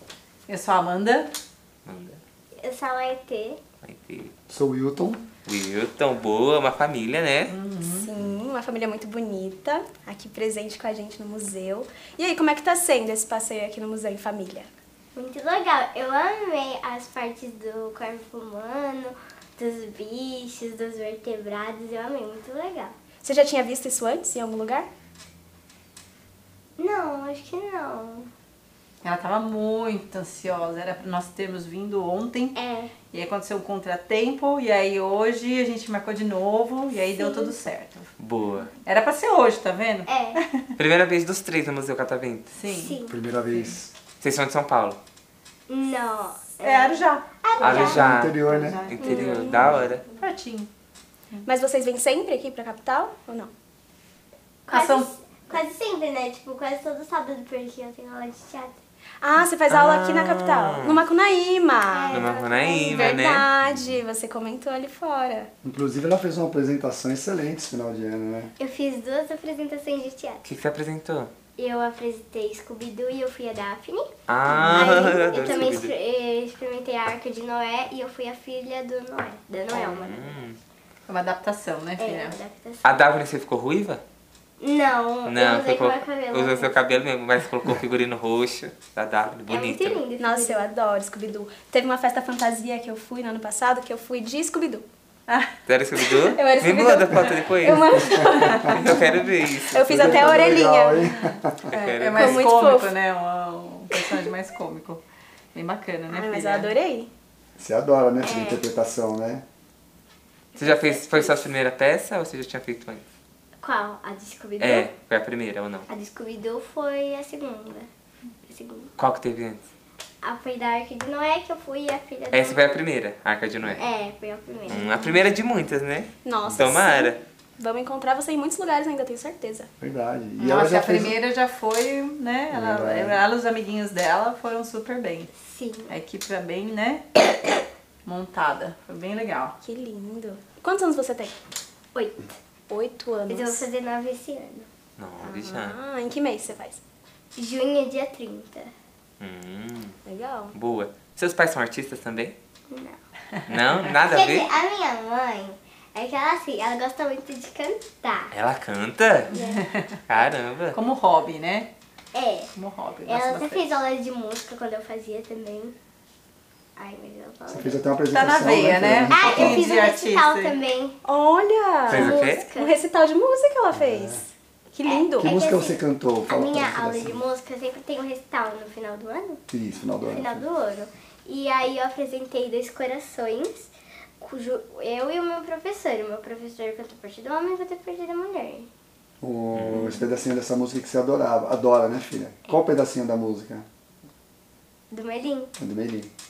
Eu sou a Amanda. Manda. Eu sou a Aitê. Vai ter. Sou o Wilton. Wilton, boa, uma família, né? Uhum. Sim, uma família muito bonita, aqui presente com a gente no museu. E aí, como é que tá sendo esse passeio aqui no museu em família? Muito legal. Eu amei as partes do corpo humano, dos bichos, dos vertebrados. Eu amei, muito legal. Você já tinha visto isso antes em algum lugar? Não, acho que não. Ela tava muito ansiosa, era pra nós termos vindo ontem. É. E aí aconteceu um contratempo, e aí hoje a gente marcou de novo, e aí deu tudo certo. Boa. Era pra ser hoje, tá vendo? É. Primeira vez dos três no Museu Catavento. Sim. Sim. Primeira vez. Vocês são de São Paulo. Não. É Arujá, Arujá. Interior, né? Interior, da hora. Hum, pertinho. Mas vocês vêm sempre aqui pra capital ou não? Ah, Quase, são- quase sempre, né? Tipo, quase todo sábado, porque eu tenho aula de teatro. Ah, você faz aula aqui na capital, no Macunaíma. No Macunaíma, né? Hum. Verdade, você comentou ali fora. Inclusive, ela fez uma apresentação excelente esse final de ano, né? Eu fiz duas apresentações de O teatro. que, que você apresentou? Eu apresentei Scooby-Doo e eu fui a Daphne. Ah, Aí, eu eu adoro também Scooby-Doo. exper- experimentei a Arca de Noé e eu fui a filha do Noé, da Noelma. né? Hum, Foi uma adaptação, né, É, filha? uma adaptação. A Daphne, você ficou ruiva? Não, eu usei ficou- com meu cabelo. usou seu cabelo mesmo, mas colocou figurino roxo da Daphne, É muito bonito. lindo. Nossa, eu adoro Scooby-Doo. Teve uma festa fantasia que eu fui no ano passado que eu fui de Scooby-Doo. Ah. Você era Scooby-Doo? Eu era Me Scooby-Doo. manda a foto depois. Eu, mando- Eu quero ver isso. eu fiz até a tá Legal, orelhinha. hein? Eu É, quero é mais Ficou muito cômico, fofo. né? Um, um personagem mais cômico. Bem bacana, né, Ai, filha? Ah, mas eu adorei. Você adora, né? Essa interpretação, né? Você já fez, foi sua primeira peça ou você já tinha feito antes? Qual? A do Scooby-Doo? É, foi a primeira ou não? A do Scooby-Doo foi a segunda. A segunda. Qual que teve antes? A foi da Arca de Noé que eu fui e a filha do Essa foi a primeira, Arca de Noé. É, foi a primeira. Hum, a primeira de muitas, né? Nossa, Tomara. Vamos encontrar você em muitos lugares ainda, tenho certeza. Verdade. E ela Nossa, já a fez... primeira já foi, né? Ela, Verdade. ela e os amiguinhos dela foram super bem. Sim. A equipe é bem, né? Montada. Foi bem legal. Que lindo. Quantos anos você tem? Oito. Oito Mas eu vou anos. fazer nove esse ano. Nove já. Ah, em que mês você faz? Junho, dia 30. Hum, Legal. boa. Seus pais são artistas também? Não. Não? Nada a Quer ver? dizer, a minha mãe é que ela assim, ela gosta muito de cantar. Ela canta? Caramba. Como hobby, né? É. Como hobby. eu gosto Ela até bastante. fez aula de música quando eu fazia também. Ai, mas ela Você falou. fez até uma Tá apresentação. na veia, né? Fernanda? Ah, eu pouquinho fiz de um recital artista, hein? também. Fez Olha! o quê? música. Um recital de música ela fez. Que lindo. Que É que música assim, você cantou? Fala A pra minha gente aula dessa. de música sempre tem um recital no final do ano. Isso, final do No ano. final do ano. E aí eu apresentei Dois Corações, cujo eu e o meu professor. O meu professor cantou parte do homem e cantou parte da mulher. O- Esse pedacinho dessa música que você adorava. Adora, né, filha? Qual o pedacinho da música? Do Melim. É do Melim.